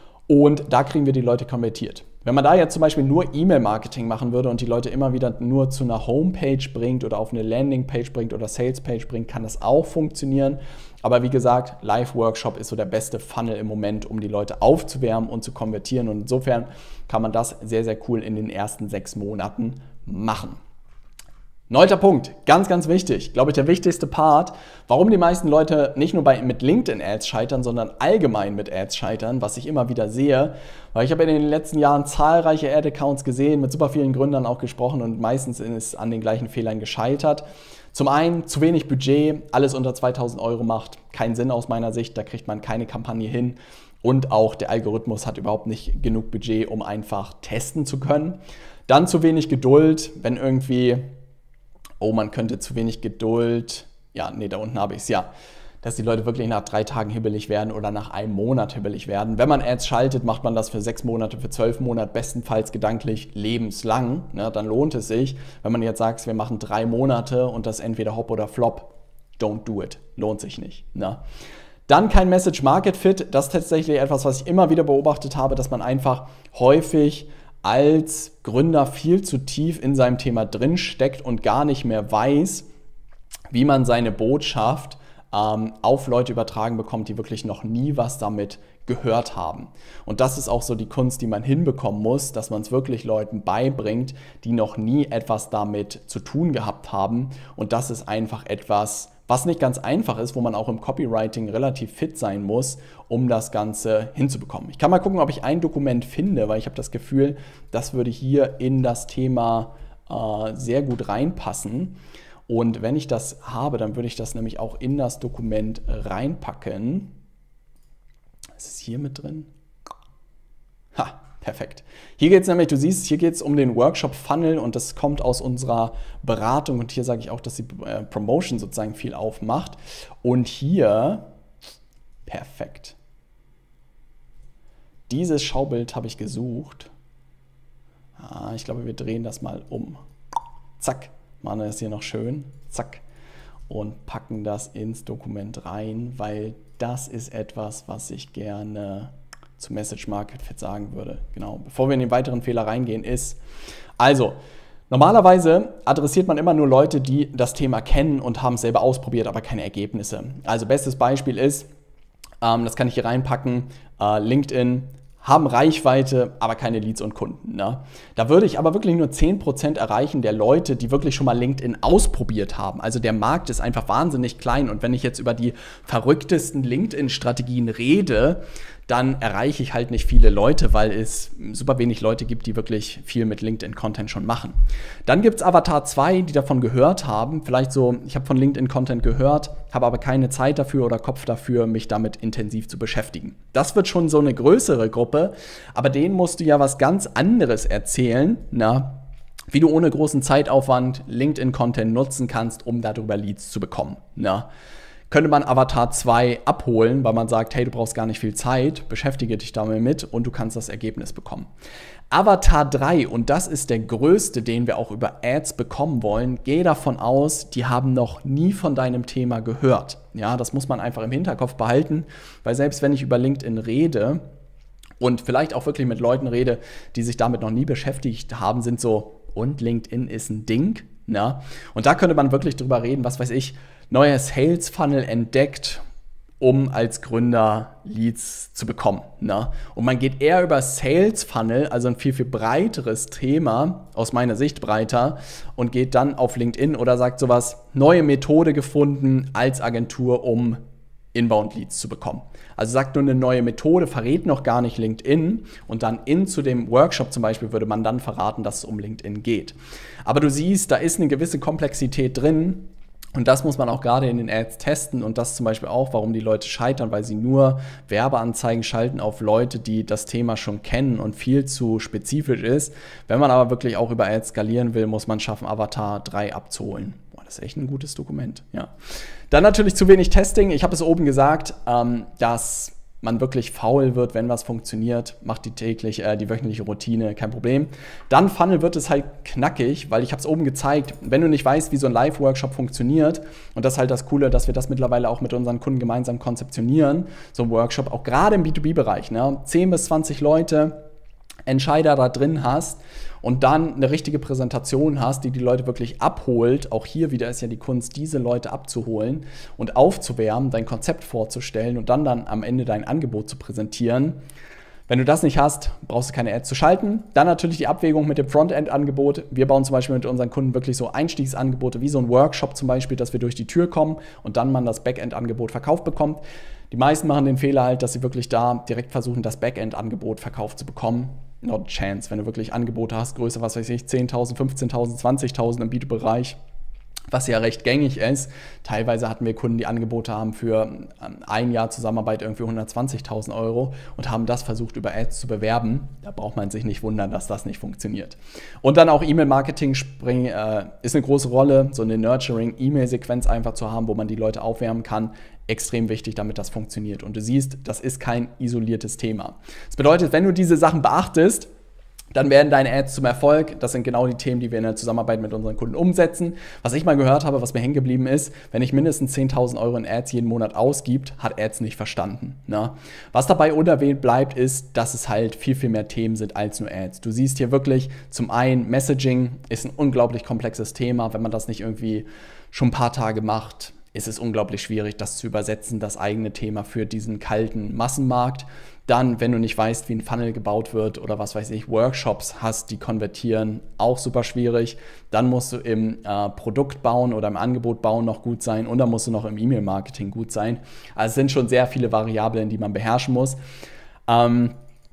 Und da kriegen wir die Leute konvertiert. Wenn man da jetzt zum Beispiel nur E-Mail-Marketing machen würde und die Leute immer wieder nur zu einer Homepage bringt oder auf eine Landingpage bringt oder Salespage bringt, kann das auch funktionieren. Aber wie gesagt, Live-Workshop ist so der beste Funnel im Moment, um die Leute aufzuwärmen und zu konvertieren. Und insofern kann man das sehr, sehr cool in den ersten sechs Monaten machen. Neunter Punkt, ganz, ganz wichtig, glaube ich, der wichtigste Part, warum die meisten Leute nicht nur bei, mit LinkedIn-Ads scheitern, sondern allgemein mit Ads scheitern, was ich immer wieder sehe. Weil ich habe in den letzten Jahren zahlreiche Ad-Accounts gesehen, mit super vielen Gründern auch gesprochen und meistens ist an den gleichen Fehlern gescheitert. Zum einen zu wenig Budget, alles unter 2000 Euro macht keinen Sinn aus meiner Sicht, da kriegt man keine Kampagne hin. Und auch der Algorithmus hat überhaupt nicht genug Budget, um einfach testen zu können. Dann zu wenig Geduld, wenn irgendwie oh, man könnte zu wenig Geduld, ja, nee, da unten habe ich es, ja, dass die Leute wirklich nach drei Tagen hibbelig werden oder nach einem Monat hibbelig werden. Wenn man Ads schaltet, macht man das für sechs Monate, für zwölf Monate, bestenfalls gedanklich lebenslang. Ne, dann lohnt es sich. Wenn man jetzt sagt, wir machen drei Monate und das entweder Hop oder Flop, don't do it. Lohnt sich nicht. Ne? Dann kein Message Market Fit. Das ist tatsächlich etwas, was ich immer wieder beobachtet habe, dass man einfach häufig als Gründer viel zu tief in seinem Thema drinsteckt und gar nicht mehr weiß, wie man seine Botschaft ähm, auf Leute übertragen bekommt, die wirklich noch nie was damit gehört haben. Und das ist auch so die Kunst, die man hinbekommen muss, dass man es wirklich Leuten beibringt, die noch nie etwas damit zu tun gehabt haben. Und das ist einfach etwas, was nicht ganz einfach ist, wo man auch im Copywriting relativ fit sein muss, um das Ganze hinzubekommen. Ich kann mal gucken, ob ich ein Dokument finde, weil ich habe das Gefühl, das würde hier in das Thema äh, sehr gut reinpassen. Und wenn ich das habe, dann würde ich das nämlich auch in das Dokument reinpacken. Ist es hier mit drin? Ha, perfekt. Hier geht es nämlich, du siehst, hier geht es um den Workshop Funnel und das kommt aus unserer Beratung und hier sage ich auch, dass die äh, Promotion sozusagen viel aufmacht. Und hier, perfekt. Dieses Schaubild habe ich gesucht. Ah, ich glaube, wir drehen das mal um. Zack machen das hier noch schön, zack, und packen das ins Dokument rein, weil das ist etwas, was ich gerne zu Message Market Fit sagen würde. Genau, bevor wir in den weiteren Fehler reingehen, ist, also, Normalerweise adressiert man immer nur Leute, die das Thema kennen und haben es selber ausprobiert, aber keine Ergebnisse. Also bestes Beispiel ist, ähm, das kann ich hier reinpacken, äh, LinkedIn haben Reichweite, aber keine Leads und Kunden. Ne? Da würde ich aber wirklich nur 10% erreichen der Leute, die wirklich schon mal LinkedIn ausprobiert haben. Also der Markt ist einfach wahnsinnig klein und wenn ich jetzt über die verrücktesten LinkedIn-Strategien rede, dann erreiche ich halt nicht viele Leute, weil es super wenig Leute gibt, die wirklich viel mit LinkedIn-Content schon machen. Dann gibt es Avatar 2, die davon gehört haben. Vielleicht so, ich habe von LinkedIn-Content gehört, habe aber keine Zeit dafür oder Kopf dafür, mich damit intensiv zu beschäftigen. Das wird schon so eine größere Gruppe, aber denen musst du ja was ganz anderes erzählen, na, wie du ohne großen Zeitaufwand LinkedIn-Content nutzen kannst, um darüber Leads zu bekommen. Na könnte man Avatar 2 abholen, weil man sagt, hey, du brauchst gar nicht viel Zeit, beschäftige dich damit mit und du kannst das Ergebnis bekommen. Avatar 3, und das ist der größte, den wir auch über Ads bekommen wollen, geh davon aus, die haben noch nie von deinem Thema gehört. Ja, das muss man einfach im Hinterkopf behalten, weil selbst wenn ich über LinkedIn rede und vielleicht auch wirklich mit Leuten rede, die sich damit noch nie beschäftigt haben, sind so, und LinkedIn ist ein Ding. Na? Und da könnte man wirklich drüber reden, was weiß ich, neuer Sales Funnel entdeckt, um als Gründer Leads zu bekommen. Ne? Und man geht eher über Sales Funnel, also ein viel, viel breiteres Thema, aus meiner Sicht breiter, und geht dann auf LinkedIn oder sagt sowas, neue Methode gefunden als Agentur, um Inbound Leads zu bekommen. Also sagt nur eine neue Methode, verrät noch gar nicht LinkedIn und dann in zu dem Workshop zum Beispiel würde man dann verraten, dass es um LinkedIn geht. Aber du siehst, da ist eine gewisse Komplexität drin, und das muss man auch gerade in den Ads testen und das zum Beispiel auch, warum die Leute scheitern, weil sie nur Werbeanzeigen schalten auf Leute, die das Thema schon kennen und viel zu spezifisch ist. Wenn man aber wirklich auch über Ads skalieren will, muss man schaffen, Avatar 3 abzuholen. Boah, das ist echt ein gutes Dokument, ja. Dann natürlich zu wenig Testing. Ich habe es oben gesagt, ähm, dass man wirklich faul wird, wenn was funktioniert, macht die täglich, äh, die wöchentliche Routine, kein Problem. Dann Funnel wird es halt knackig, weil ich habe es oben gezeigt, wenn du nicht weißt, wie so ein Live-Workshop funktioniert, und das ist halt das Coole, dass wir das mittlerweile auch mit unseren Kunden gemeinsam konzeptionieren, so ein Workshop, auch gerade im B2B-Bereich, ne? 10 bis 20 Leute, Entscheider da drin hast und dann eine richtige Präsentation hast, die die Leute wirklich abholt. Auch hier wieder ist ja die Kunst, diese Leute abzuholen und aufzuwärmen, dein Konzept vorzustellen und dann dann am Ende dein Angebot zu präsentieren. Wenn du das nicht hast, brauchst du keine Ads zu schalten. Dann natürlich die Abwägung mit dem Frontend-Angebot. Wir bauen zum Beispiel mit unseren Kunden wirklich so Einstiegsangebote, wie so ein Workshop zum Beispiel, dass wir durch die Tür kommen und dann man das Backend-Angebot verkauft bekommt. Die meisten machen den Fehler halt, dass sie wirklich da direkt versuchen, das Backend-Angebot verkauft zu bekommen not a chance. Wenn du wirklich Angebote hast, größer, was weiß ich, 10.000, 15.000, 20.000 im B2B-Bereich, was ja recht gängig ist. Teilweise hatten wir Kunden, die Angebote haben für ähm, ein Jahr Zusammenarbeit irgendwie 120.000 Euro und haben das versucht über Ads zu bewerben. Da braucht man sich nicht wundern, dass das nicht funktioniert. Und dann auch E-Mail-Marketing äh, ist eine große Rolle, so eine Nurturing-E-Mail-Sequenz einfach zu haben, wo man die Leute aufwärmen kann, extrem wichtig, damit das funktioniert. Und du siehst, das ist kein isoliertes Thema. Das bedeutet, wenn du diese Sachen beachtest, dann werden deine Ads zum Erfolg. Das sind genau die Themen, die wir in der Zusammenarbeit mit unseren Kunden umsetzen. Was ich mal gehört habe, was mir hängen geblieben ist, wenn ich mindestens 10.000 Euro in Ads jeden Monat ausgibt, hat Ads nicht verstanden. Ne? Was dabei unerwähnt bleibt, ist, dass es halt viel, viel mehr Themen sind als nur Ads. Du siehst hier wirklich, zum einen Messaging ist ein unglaublich komplexes Thema. Wenn man das nicht irgendwie schon ein paar Tage macht, ist es unglaublich schwierig, das zu übersetzen, das eigene Thema für diesen kalten Massenmarkt. Dann, wenn du nicht weißt, wie ein Funnel gebaut wird oder was weiß ich, Workshops hast, die konvertieren, auch super schwierig. Dann musst du im äh, Produkt bauen oder im Angebot bauen noch gut sein und dann musst du noch im E-Mail-Marketing gut sein. Also es sind schon sehr viele Variablen, die man beherrschen muss. Ähm,